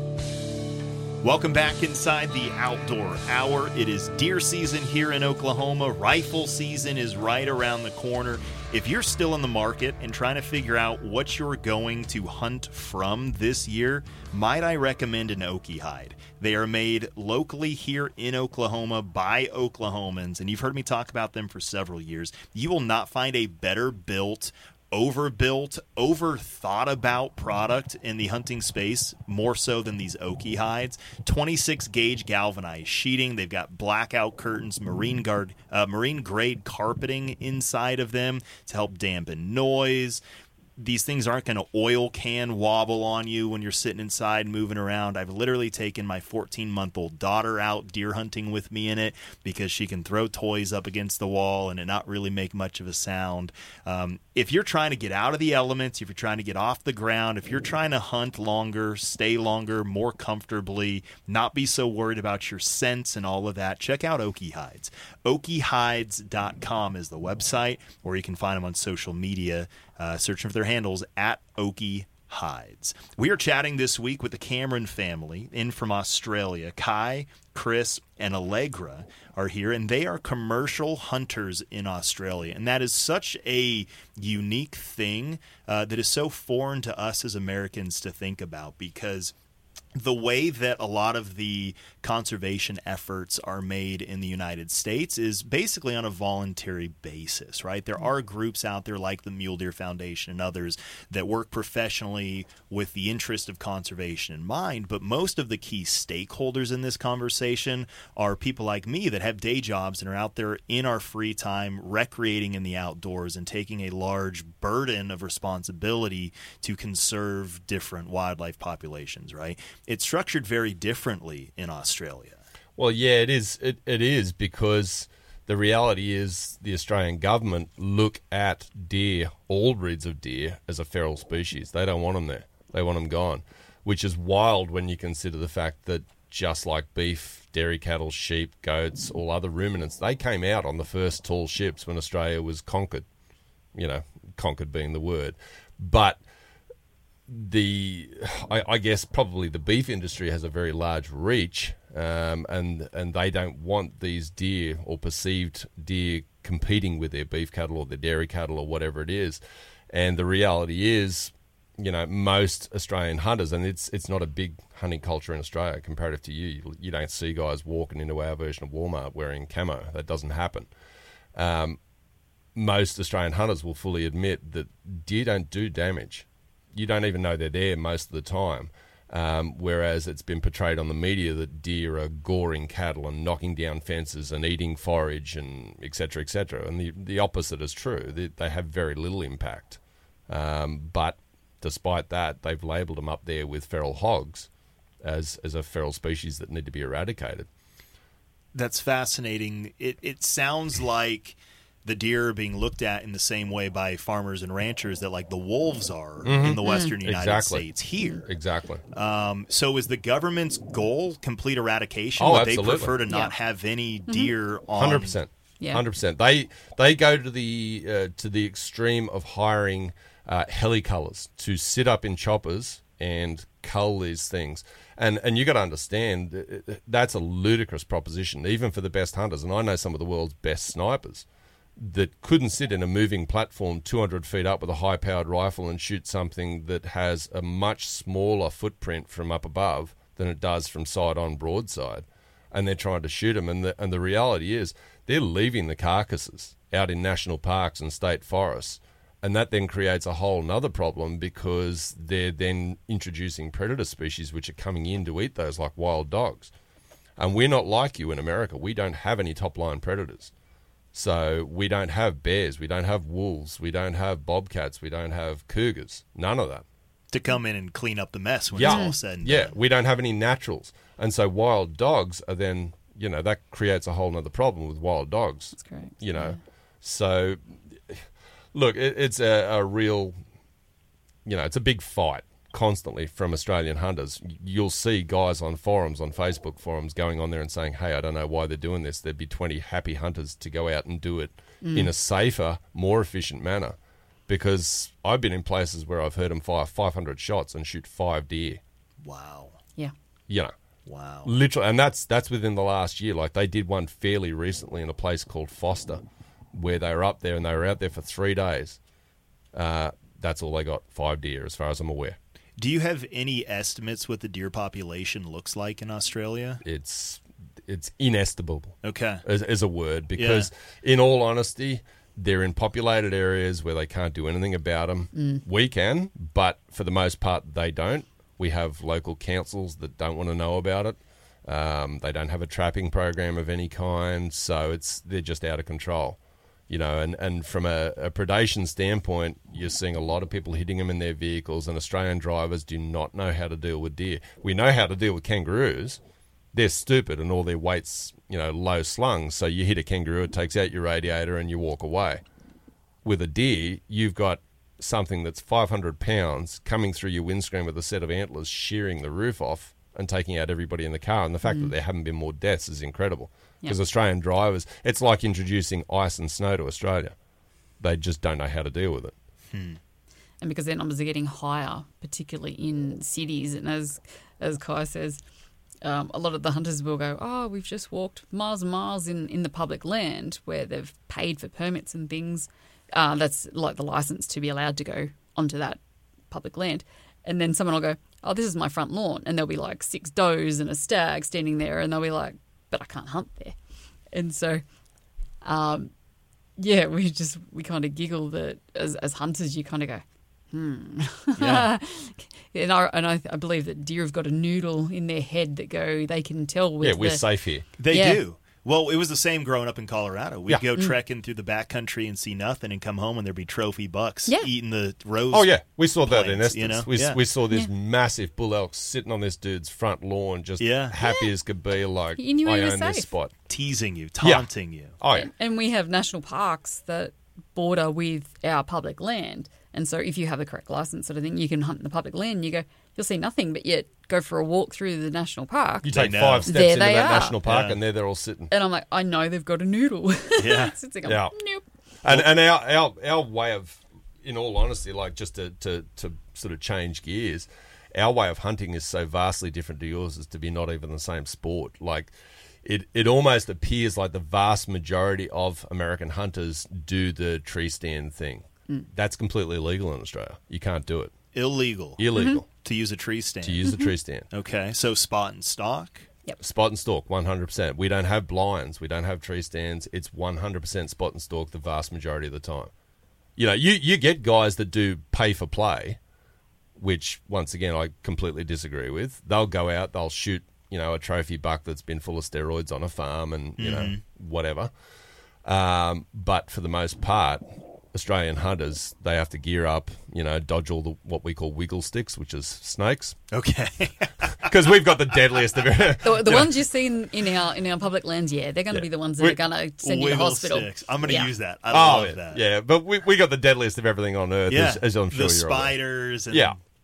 Welcome back inside the outdoor hour. It is deer season here in Oklahoma. Rifle season is right around the corner. If you're still in the market and trying to figure out what you're going to hunt from this year, might I recommend an Okie hide? They are made locally here in Oklahoma by Oklahomans, and you've heard me talk about them for several years. You will not find a better built overbuilt, overthought about product in the hunting space more so than these Oki hides. 26 gauge galvanized sheeting. They've got blackout curtains, marine guard, uh, marine grade carpeting inside of them to help dampen noise these things aren't going to oil can wobble on you when you're sitting inside moving around. I've literally taken my 14 month old daughter out deer hunting with me in it because she can throw toys up against the wall and it not really make much of a sound. Um, if you're trying to get out of the elements, if you're trying to get off the ground, if you're trying to hunt longer, stay longer, more comfortably, not be so worried about your scents and all of that, check out Oki Hides. OkiHides.com is the website, or you can find them on social media uh, searching for their handles at Oki Hides. We are chatting this week with the Cameron family in from Australia. Kai, Chris, and Allegra are here, and they are commercial hunters in Australia. And that is such a unique thing uh, that is so foreign to us as Americans to think about because the way that a lot of the conservation efforts are made in the United States is basically on a voluntary basis, right? There are groups out there like the Mule Deer Foundation and others that work professionally with the interest of conservation in mind, but most of the key stakeholders in this conversation are people like me that have day jobs and are out there in our free time recreating in the outdoors and taking a large burden of responsibility to conserve different wildlife populations, right? It's structured very differently in Australia. Well, yeah, it is. It, it is because the reality is the Australian government look at deer, all breeds of deer, as a feral species. They don't want them there. They want them gone, which is wild when you consider the fact that just like beef, dairy cattle, sheep, goats, all other ruminants, they came out on the first tall ships when Australia was conquered. You know, conquered being the word, but the I, I, guess probably the beef industry has a very large reach, um, and and they don't want these deer or perceived deer competing with their beef cattle or their dairy cattle or whatever it is. And the reality is, you know, most Australian hunters, and it's it's not a big hunting culture in Australia comparative to you. You, don't see guys walking into our version of Walmart wearing camo. That doesn't happen. Um, most Australian hunters will fully admit that deer don't do damage you don't even know they're there most of the time. Um, whereas it's been portrayed on the media that deer are goring cattle and knocking down fences and eating forage and etc. etc. And the the opposite is true. They, they have very little impact. Um, but despite that, they've labelled them up there with feral hogs as as a feral species that need to be eradicated. That's fascinating. It it sounds like the deer are being looked at in the same way by farmers and ranchers that like the wolves are mm-hmm. in the western United exactly. States here. Exactly. Um, so is the government's goal complete eradication? Oh, Would absolutely. they prefer to not Yeah. have any deer on? Hundred percent. Yeah. Hundred percent. They they go to the uh, to the extreme of hiring uh, helicullers to sit up in choppers and cull these things. And and you got to understand uh, uh, that's a ludicrous proposition, even for the best hunters. And I know some of the world's best snipers that couldn't sit in a moving platform 200 feet up with a high powered rifle and shoot something that has a much smaller footprint from up above than it does from side on broadside. And they're trying to shoot them. And the, and the reality is, they're leaving the carcasses out in national parks and state forests. And that then creates a whole nother problem because they're then introducing predator species which are coming in to eat those, like wild dogs. And we're not like you in America. We don't have any top line predators. So we don't have bears, we don't have wolves, we don't have bobcats, we don't have cougars. None of that. to come in and clean up the mess when Yeah. it's all said and Yeah, done. we don't have any naturals. And so wild dogs are then, you know, that creates a whole other problem with wild dogs. That's correct. You know, so look, it, it's a, a real, you know, it's a big fight constantly from Australian hunters. You'll see guys on forums, on Facebook forums, going on there and saying, hey, I don't know why they're doing this. There'd be 20 happy hunters to go out and do it in a safer, more efficient manner. Because I've been in places where I've heard them fire 500 shots and shoot five deer. Wow. Yeah. You know, Wow. literally, and that's that's within the last year. Like they did one fairly recently in a place called Foster, where they were up there and they were out there for three days. Uh, that's all they got, five deer, as far as I'm aware. Do you have any estimates what the deer population looks like in Australia? It's it's inestimable Okay. as, as a word because, in all honesty, they're in populated areas where they can't do anything about them. We can, but for the most part, they don't. We have local councils that don't want to know about it. Um, they don't have a trapping program of any kind, so it's they're just out of control. You know, and, and from a, a predation standpoint, you're seeing a lot of people hitting them in their vehicles, and Australian drivers do not know how to deal with deer. We know how to deal with kangaroos. They're stupid and all their weight's, you know, low slung. So you hit a kangaroo, it takes out your radiator and you walk away. With a deer, you've got something that's 500 pounds coming through your windscreen with a set of antlers shearing the roof off and taking out everybody in the car. And the fact that mm. there haven't been more deaths is incredible. Because Yep. Australian drivers, it's like introducing ice and snow to Australia. They just don't know how to deal with it. and because their numbers are getting higher, particularly in cities. And as as Kai says, um, a lot of the hunters will go, "Oh, we've just walked miles and miles in in the public land where they've paid for permits and things. Uh, that's like the license to be allowed to go onto that public land." And then someone will go, "Oh, this is my front lawn," and there'll be like six does and a stag standing there, and they'll be like, "But I can't hunt there." And so um, yeah, we just we kind of giggle that as as hunters, you kind of go, hmm. Yeah. and I and I, I believe that deer have got a noodle in their head that go they can tell with yeah, we're the, safe here. They Yeah. do. Well, it was the same growing up in Colorado. We'd Yeah. go mm. trekking through the backcountry and see nothing, and come home and there'd be trophy bucks Yeah. eating the rose. Oh yeah, we saw that in plains, Estes. you know? we, Yeah. we saw this Yeah. massive bull elk sitting on this dude's front lawn, just Yeah. happy as could be. Like You knew I he was own this safe. spot. teasing you, taunting you. Oh yeah, and we have national parks that border with our public land. And so, if you have the correct license, sort of thing, you can hunt in the public land. You go, you'll see nothing, but yet go for a walk through the national park. you take five steps There into they that are. national park, Yeah. and there they're all sitting. and I'm like, I know they've got a noodle. Yeah. It's like, Yeah. nope. And and our, our our way of, in all honesty, like just to, to to sort of change gears, our way of hunting is so vastly different to yours as to be not even the same sport. Like. It, it almost appears like the vast majority of American hunters do the tree stand thing. Hmm. That's completely illegal in Australia. You can't do it. Illegal Illegal mm-hmm. to use a tree stand. to use a tree mm-hmm. stand. Okay, so spot and stalk. Yep. Spot and stalk, 100%. We don't have blinds. We don't have tree stands. It's 100% spot and stalk the vast majority of the time. You know, you, you get guys that do pay for play, which, once again, I completely disagree with. They'll go out, they'll shoot, you know, a trophy buck that's been full of steroids on a farm and, you know, whatever. Um, but for the most part, Australian hunters, they have to gear up, you know, dodge all the what we call wiggle sticks, which is snakes. Okay, Because we've got the deadliest of The, the ones you see in, in our in our public lands, yeah, they're going to be the ones that We- are going to send you to hospital. sticks. I'm going to Yeah. use that. I Oh, love yeah, that. yeah, but we, we got the deadliest of everything on earth, yeah. as, as I'm sure the you're aware. spiders. And Yeah,